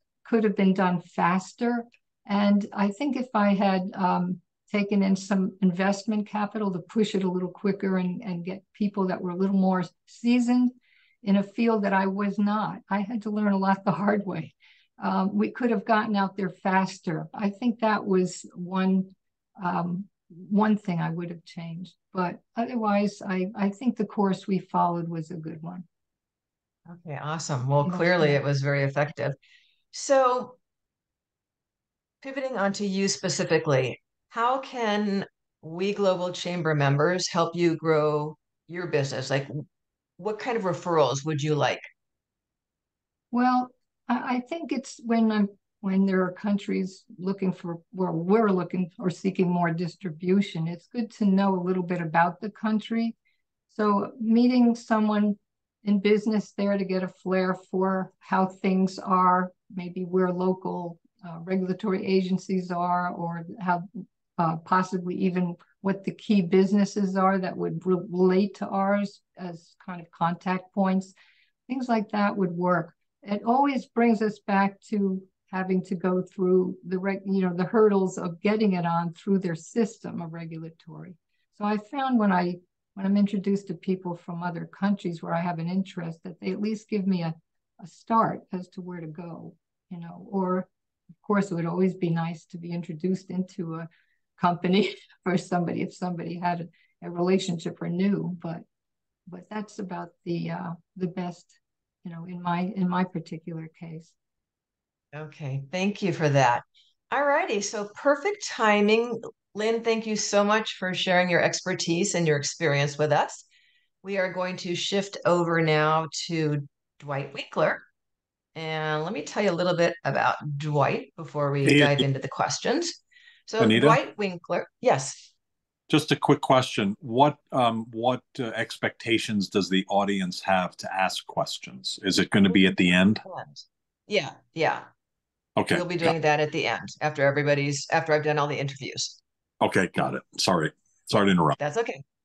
could have been done faster. And I think if I had um, taken in some investment capital to push it a little quicker and, and get people that were a little more seasoned in a field that I was not, I had to learn a lot the hard way. Um, we could have gotten out there faster. I think that was one um, one thing I would have changed. But otherwise, I, I think the course we followed was a good one. Okay, awesome. Well, clearly it was very effective. So, pivoting onto you specifically, how can we Global Chamber members help you grow your business? Like, what kind of referrals would you like? Well, I think it's when I'm when there are countries looking for where we're looking or seeking more distribution, it's good to know a little bit about the country. So meeting someone in business there to get a flair for how things are maybe where local uh, regulatory agencies are or how uh, possibly even what the key businesses are that would relate to ours as kind of contact points. Things like that would work. It always brings us back to having to go through the you know the hurdles of getting it on through their system of regulatory. So I found when I when I'm introduced to people from other countries where I have an interest that they at least give me a a start as to where to go, you know, or of course it would always be nice to be introduced into a company for somebody if somebody had a, a relationship or knew, but but that's about the uh, the best, you know, in my in my particular case. Okay, thank you for that. All righty, so perfect timing. Lynn, thank you so much for sharing your expertise and your experience with us. We are going to shift over now to Dwight Winkler. And let me tell you a little bit about Dwight before we Hey, dive into the questions. So Anita? Dwight Winkler, yes. Just a quick question. What um, what uh, expectations does the audience have to ask questions? Is it going to be at the end? Yeah, yeah. Okay. We'll be got- doing that at the end after everybody's after I've done all the interviews. Okay, got it. Sorry. Sorry to interrupt. That's okay.